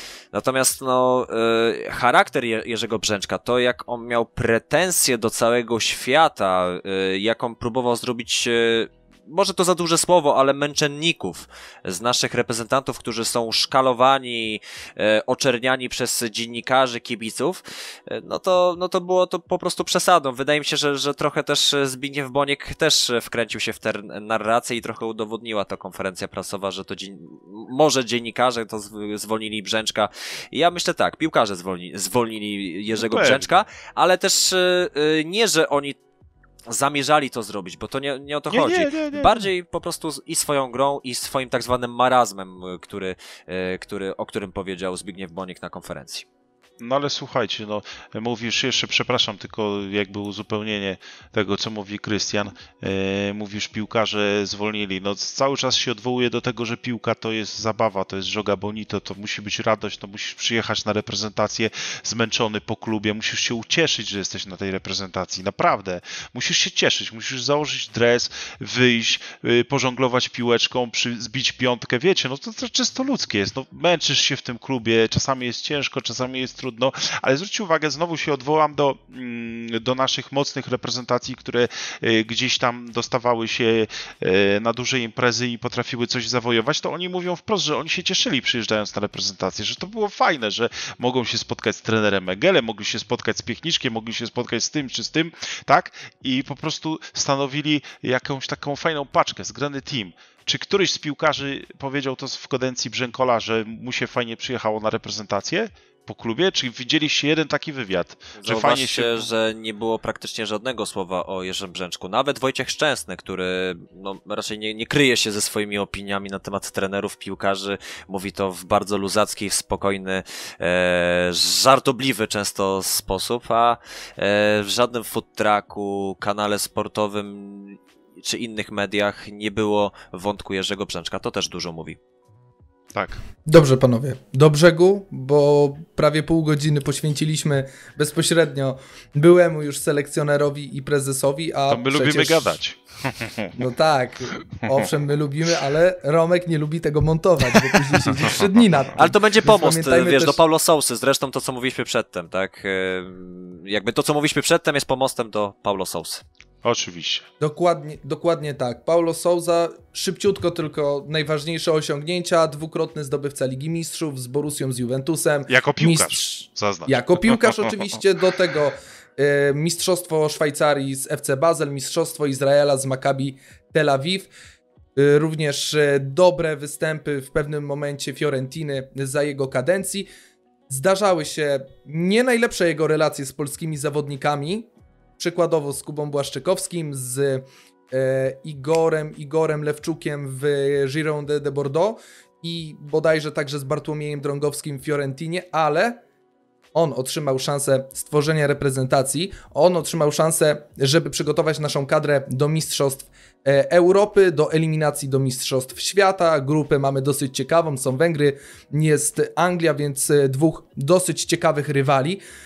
natomiast no, y, charakter Jerzego Brzęczka, to jak on miał pretensje do całego świata, y, jaką próbował zrobić y, może to za duże słowo, ale męczenników z naszych reprezentantów, którzy są szkalowani, e, oczerniani przez dziennikarzy, kibiców, e, no to, no to było to po prostu przesadą. Wydaje mi się, że, że trochę też Zbigniew Boniek też wkręcił się w tę narrację i trochę udowodniła ta konferencja prasowa, że to dzien... może dziennikarze to zwolnili Brzęczka. Ja myślę tak, piłkarze zwolni... zwolnili Jerzego Brzęczka, ale też e, nie, że oni zamierzali to zrobić, bo to nie, nie o to nie, chodzi. Nie, Bardziej po prostu i swoją grą, i swoim tak zwanym marazmem, który, który, o którym powiedział Zbigniew Bonik na konferencji. No ale słuchajcie, no mówisz jeszcze, przepraszam, tylko jakby uzupełnienie tego, co mówi Krystian. E, mówisz, piłkarze zwolnili. No cały czas się odwołuje do tego, że piłka to jest zabawa, to jest żoga bonito, to musi być radość, to musisz przyjechać na reprezentację zmęczony po klubie, musisz się ucieszyć, że jesteś na tej reprezentacji. Naprawdę. Musisz się cieszyć, musisz założyć dres, wyjść, y, pożonglować piłeczką, przy, zbić piątkę. Wiecie, no to, to czysto ludzkie jest. No, męczysz się w tym klubie, czasami jest ciężko, czasami jest trudno trudno, ale zwróćcie uwagę, znowu się odwołam do, mm, do naszych mocnych reprezentacji, które e, gdzieś tam dostawały się e, na duże imprezy i potrafiły coś zawojować, to oni mówią wprost, że oni się cieszyli przyjeżdżając na reprezentację, że to było fajne, że mogą się spotkać z trenerem Megelem, mogli się spotkać z Piechniczkiem, mogli się spotkać z tym czy z tym, tak? I po prostu stanowili jakąś taką fajną paczkę, zgrany team. Czy któryś z piłkarzy powiedział to w kadencji Brzękola, że mu się fajnie przyjechało na reprezentację? Po klubie? Czy widzieliście jeden taki wywiad? Że fajnie się... że nie było praktycznie żadnego słowa o Jerzym Brzęczku. Nawet Wojciech Szczęsny, który no, raczej nie, nie kryje się ze swoimi opiniami na temat trenerów, piłkarzy, mówi to w bardzo luzacki, spokojny, e, żartobliwy często sposób, a e, w żadnym food trucku, kanale sportowym czy innych mediach nie było wątku Jerzego Brzęczka. To też dużo mówi. Tak. Dobrze, panowie. Do brzegu, bo prawie pół godziny poświęciliśmy bezpośrednio byłemu już selekcjonerowi i prezesowi, a To my przecież... lubimy gadać. No tak, owszem, my lubimy, ale Romek nie lubi tego montować, bo później siedzi trzy dni nad tym. Ale to będzie pomost, wiesz, też... do Paulo Sousy, zresztą to, co mówiliśmy przedtem, tak? Jakby to, co mówiliśmy przedtem jest pomostem do Paulo Sousy. Oczywiście. Dokładnie, dokładnie tak. Paulo Souza, szybciutko tylko najważniejsze osiągnięcia, dwukrotny zdobywca Ligi Mistrzów z Borusią, z Juventusem. Jako piłkarz, Mistrz... zaznacz. Jako piłkarz oczywiście, do tego e, Mistrzostwo Szwajcarii z FC Basel, Mistrzostwo Izraela z Maccabi Tel Awiw. E, również e, dobre występy w pewnym momencie Fiorentiny za jego kadencji. Zdarzały się nie najlepsze jego relacje z polskimi zawodnikami, Przykładowo z Kubą Błaszczykowskim, z e, Igorem, Igorem Lewczukiem w Gironde de Bordeaux i bodajże także z Bartłomiejem Drągowskim w Fiorentinie, ale on otrzymał szansę stworzenia reprezentacji, on otrzymał szansę, żeby przygotować naszą kadrę do mistrzostw e, Europy, do eliminacji do mistrzostw świata. Grupę mamy dosyć ciekawą, są Węgry, jest Anglia, więc e, dwóch dosyć ciekawych rywali.